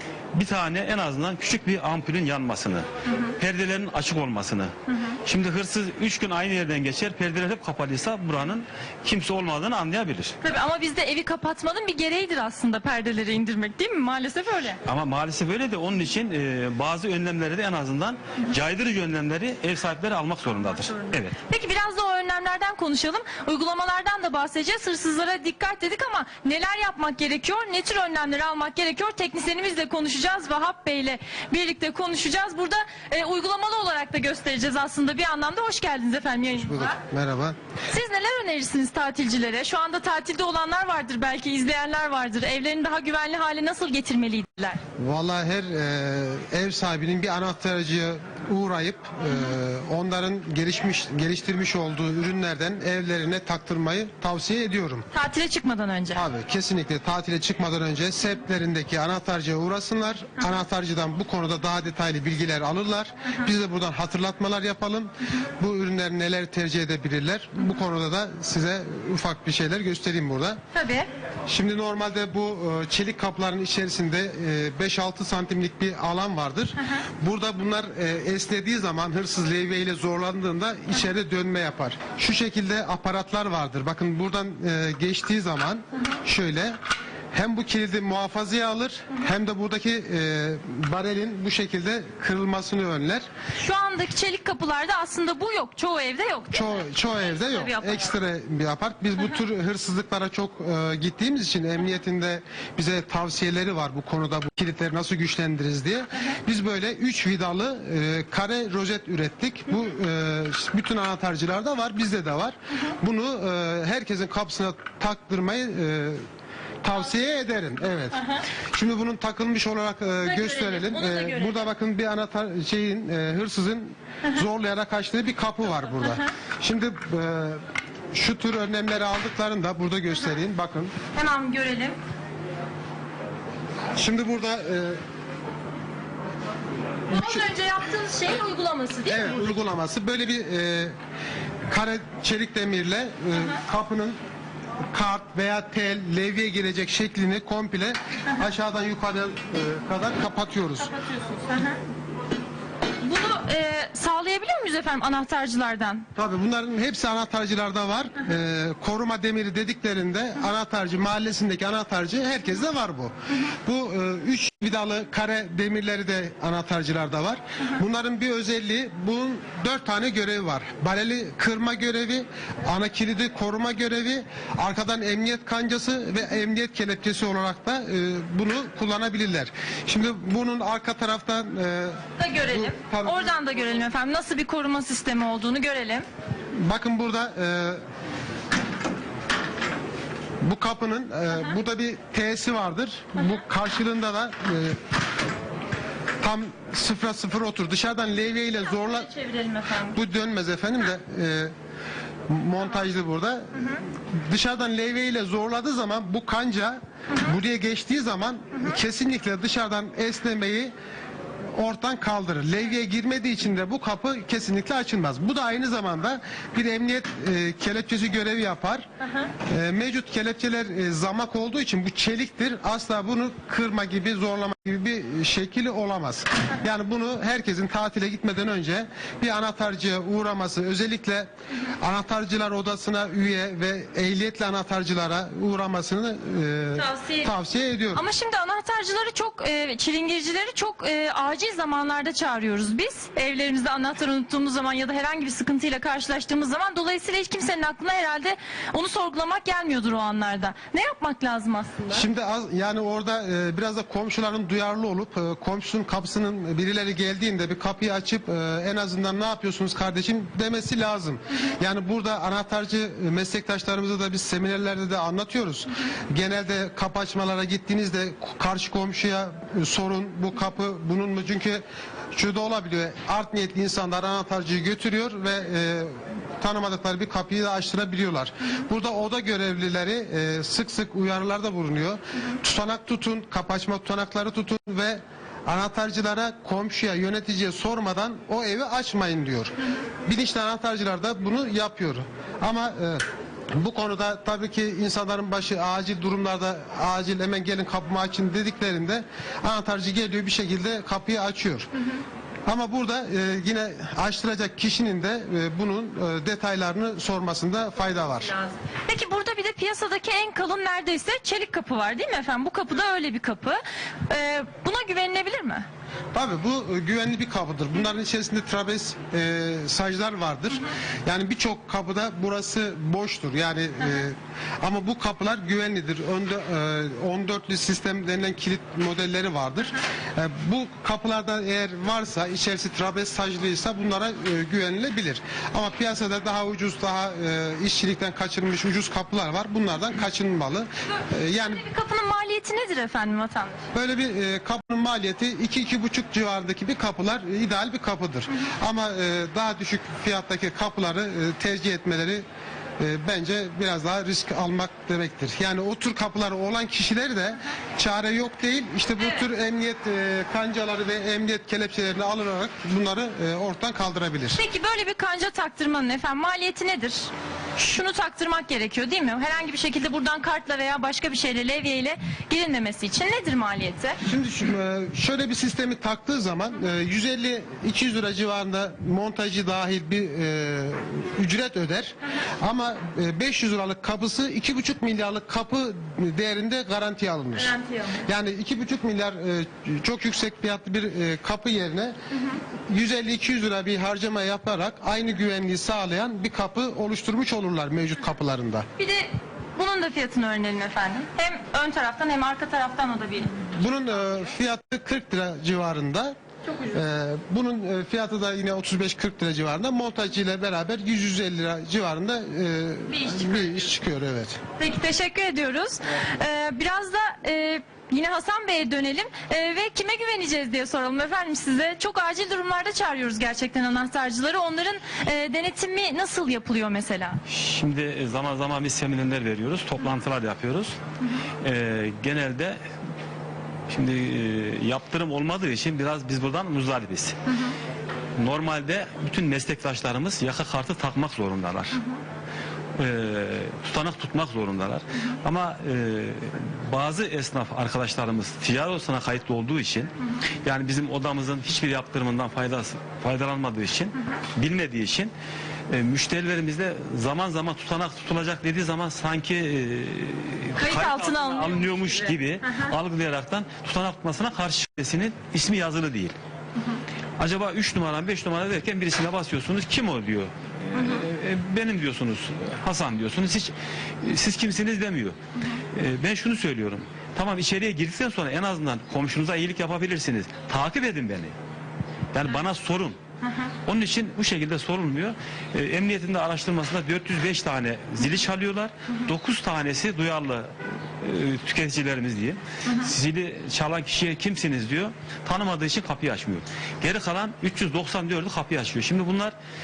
Bir tane en azından küçük bir ampulün yanmasını, perdelerin açık olmasını. Şimdi hırsız üç gün aynı yerden geçer, perdeler hep kapalıysa buranın kimse olmadığını anlayabilir. Tabii ama bizde evi kapatmanın bir gereğidir aslında perdeleri indirmek değil mi? Maalesef öyle. Ama maalesef öyle de onun için e, bazı önlemleri de en azından caydırıcı önlemleri ev sahipleri almak zorundadır. Evet. Peki biraz da o önlemlerden konuşalım. Uygulamalardan da bahsedeceğiz. Hırsızlara dikkat dedik ama neler yapmak gerekiyor? Ne tür önlemleri almak gerekiyor? Teknisyenimizle konuşacağız. Vahap Bey ile birlikte konuşacağız. Burada e, uygulamalı olarak da göstereceğiz aslında bir anlamda. Hoş geldiniz efendim yayınımıza. Merhaba. Siz neler önerirsiniz tatilcilere? Şu anda tatilde olanlar vardır belki izleyenler vardır. Evlerini daha güvenli hale nasıl getirmeliydiler? Vallahi her e, ev sahibinin bir anahtarcıya uğrayıp e, onların gelişmiş geliştirmiş olduğu ürünlerden evlerine taktırmayı tavsiye ediyorum. Tatile çıkmadan önce. Abi kesinlikle tatile çıkmadan önce seplerindeki anahtarcıya uğrasınlar. Anahtarcıdan bu konuda daha detaylı bilgiler alırlar. Biz de buradan hatırlatmalar yapalım. Bu ürünler neler tercih edebilirler. Bu konuda da size ufak bir şeyler göstereyim burada. Tabii. Şimdi normalde bu e, çelik kapların içerisinde e, 5-6 santimlik bir alan vardır. Burada bunlar e, esnediği zaman hırsız levye ile zorlandığında içeride dönme yapar. Şu şekilde aparatlar vardır. Bakın buradan e, geçtiği zaman şöyle hem bu kilidi muhafazaya alır hem de buradaki e, barelin bu şekilde kırılmasını önler. Şu andaki çelik kapılarda aslında bu yok. Çoğu evde yok. değil Çoğu, çoğu evde yok. bir apart. Ekstra bir apart. Biz bu tür hırsızlıklara çok e, gittiğimiz için emniyetinde bize tavsiyeleri var bu konuda bu kilitleri nasıl güçlendiririz diye. Biz böyle 3 vidalı e, kare rozet ürettik. Bu e, bütün anahtarcılarda var, bizde de var. Bunu e, herkesin kapısına taktırmayı e, Tavsiye ederim. Evet. Şimdi bunun takılmış olarak e, gösterelim. Onu da E, burada bakın bir anahtar şeyin e, hırsızın zorlayarak kaçtığı bir kapı var burada. Şimdi e, şu tür önlemleri aldıklarında burada göstereyim. Bakın. Hemen görelim. Şimdi burada e, Az önce yaptığınız şeyin uygulaması değil evet mi? uygulaması böyle bir e, kare çelik demirle e, kapının kart veya tel, levye girecek şeklini komple aşağıdan yukarı e, kadar kapatıyoruz. Kapatıyorsunuz. E, sağlayabiliyor muyuz efendim anahtarcılardan? Tabii bunların hepsi anahtarcılarda var. Ee, koruma demiri dediklerinde anahtarcı mahallesindeki anahtarcı herkeste var bu. Bu e, üç vidalı kare demirleri de anahtarcılarda var. Bunların bir özelliği bunun dört tane görevi var. Baleli kırma görevi, ana kilidi koruma görevi, arkadan emniyet kancası ve emniyet kelepçesi olarak da e, bunu kullanabilirler. Şimdi bunun arka taraftan e, Da görelim. Bu- tabii. Oradan da görelim efendim. Nasıl bir koruma sistemi olduğunu görelim. Bakın burada e, bu kapının e, burada bir T'si vardır. Bu karşılığında da e, tam sıfıra sıfır otur. Dışarıdan levye ile zorla Çevirelim efendim. bu dönmez efendim de e, montajlı burada. Dışarıdan levye ile zorladığı zaman bu kanca buraya geçtiği zaman kesinlikle dışarıdan esnemeyi ortadan kaldırır. Levye girmediği için de bu kapı kesinlikle açılmaz. Bu da aynı zamanda bir emniyet e, kelepçesi görevi yapar. E, mevcut kelepçeler e, zamak olduğu için bu çeliktir. Asla bunu kırma gibi zorlama gibi bir şekli olamaz. Yani bunu herkesin tatile gitmeden önce bir anahtarcıya uğraması özellikle anahtarcılar odasına üye ve ehliyetli anahtarcılara uğramasını e, Tavsiye- tavsiye ediyorum. Ama şimdi anahtarcıları çok, e, çilingircileri çok e, acil zamanlarda çağırıyoruz biz. Evlerimizde anahtar unuttuğumuz zaman ya da herhangi bir sıkıntıyla karşılaştığımız zaman. Dolayısıyla hiç kimsenin aklına herhalde onu sorgulamak gelmiyordur o anlarda. Ne yapmak lazım aslında? Şimdi az, yani orada e, biraz da komşuların duyarlı olup e, komşusunun kapısının birileri geldiğinde bir kapıyı açıp e, en azından ne yapıyorsunuz kardeşim demesi lazım. Yani burada anahtarcı e, meslektaşlarımıza da biz seminerlerde de anlatıyoruz. Genelde kapı açmalara gittiğinizde karşı komşuya e, sorun bu kapı bunun mu? Çünkü şu olabiliyor. Art niyetli insanlar anahtarcıyı götürüyor ve e, tanımadıkları bir kapıyı da açtırabiliyorlar. Burada oda görevlileri e, sık sık uyarılarda bulunuyor. Tutanak tutun, kapı açma tutanakları tutun ve anahtarcılara, komşuya, yöneticiye sormadan o evi açmayın diyor. Bilinçli anahtarcılar da bunu yapıyor. Ama e, bu konuda tabii ki insanların başı acil durumlarda acil hemen gelin kapımı açın dediklerinde anahtarcı geliyor bir şekilde kapıyı açıyor. Ama burada e, yine açtıracak kişinin de e, bunun e, detaylarını sormasında fayda var. Peki burada bir de piyasadaki en kalın neredeyse çelik kapı var değil mi efendim? Bu kapı da öyle bir kapı. E, buna güvenilebilir mi? Tabii bu e, güvenli bir kapıdır. Bunların içerisinde trapez e, saclar vardır. Yani birçok kapıda burası boştur. Yani e, ama bu kapılar güvenlidir. Önde e, 14'lü sistem denilen kilit modelleri vardır. E, bu kapılarda eğer varsa içerisi trapez saclıysa bunlara e, güvenilebilir. Ama piyasada daha ucuz, daha e, işçilikten kaçırılmış ucuz kapılar var. Bunlardan kaçınmalı. E, yani Bir kapının maliyeti nedir efendim vatandaş? Böyle bir e, kapının maliyeti 2-2,5 civarındaki bir kapılar e, ideal bir kapıdır. Ama e, daha düşük fiyattaki kapıları e, tercih etmeleri e, bence biraz daha risk almak demektir. Yani o tür kapıları olan kişileri de çare yok değil. İşte bu tür emniyet e, kancaları ve emniyet kelepçelerini alınarak bunları e, ortadan kaldırabilir. Peki böyle bir kanca taktırmanın efendim maliyeti nedir? Şunu taktırmak gerekiyor değil mi? Herhangi bir şekilde buradan kartla veya başka bir şeyle levyeyle girilmemesi için nedir maliyeti? Şimdi şu- e, şöyle bir sistemi taktığı zaman e, 150-200 lira civarında montajı dahil bir e, ücret öder. Ama e, 500 liralık kapısı 2,5 milyarlık kapı değerinde garantiye alınır. Garantiye alınır. Yani 2,5 milyar e, çok yüksek fiyatlı bir e, kapı yerine 150-200 lira bir harcama yaparak aynı güvenliği sağlayan bir kapı oluşturmuş olurlar mevcut kapılarında. Bir de bunun da fiyatını öğrenelim efendim. Hem ön taraftan hem arka taraftan o da bir. Bunun e, fiyatı 40 lira civarında. Çok ucuz. E, bunun e, fiyatı da yine 35-40 lira civarında. Montajı ile beraber 100-150 lira civarında e, Bir iş çıkıyor. bir iş çıkıyor evet. Peki teşekkür ediyoruz. Ee, biraz da e, yine Hasan Bey'e dönelim Ee, ve kime güveneceğiz diye soralım efendim size. Çok acil durumlarda çağırıyoruz gerçekten anahtarcıları. Onların e, denetimi nasıl yapılıyor mesela? Şimdi e, zaman zaman biz seminerler veriyoruz, toplantılar yapıyoruz. Ee, genelde şimdi e, yaptırım olmadığı için biraz biz buradan muzdaribiz. Normalde bütün meslektaşlarımız yaka kartı takmak zorundalar. e, tutanak tutmak zorundalar. Ama e, bazı esnaf arkadaşlarımız ticari odasına kayıtlı olduğu için yani bizim odamızın hiçbir yaptırımından faydası faydalanmadığı için bilmediği için e, müşterilerimiz de zaman zaman tutanak tutulacak dediği zaman sanki e, Kayıt altına alınıyormuş alınıyormuş gibi. gibi algılayaraktan tutanak tutmasına karşı şüphesinin ismi yazılı değil. Acaba 3 numara 5 numara derken birisine basıyorsunuz kim o diyor. Ee, e, benim diyorsunuz Hasan diyorsunuz hiç e, siz kimsiniz demiyor. Ben şunu söylüyorum. Tamam içeriye girdikten sonra en azından komşunuza iyilik yapabilirsiniz. Takip edin beni. Yani bana sorun. Onun için bu şekilde sorulmuyor. Ee, emniyetin de araştırmasında 405 tane zili çalıyorlar. 9 tanesi duyarlı e, tüketicilerimiz diye. Zili çalan kişiye kimsiniz diyor. Tanımadığı için kapıyı açmıyor. Geri kalan 394'ü kapıyı açıyor. Şimdi bunlar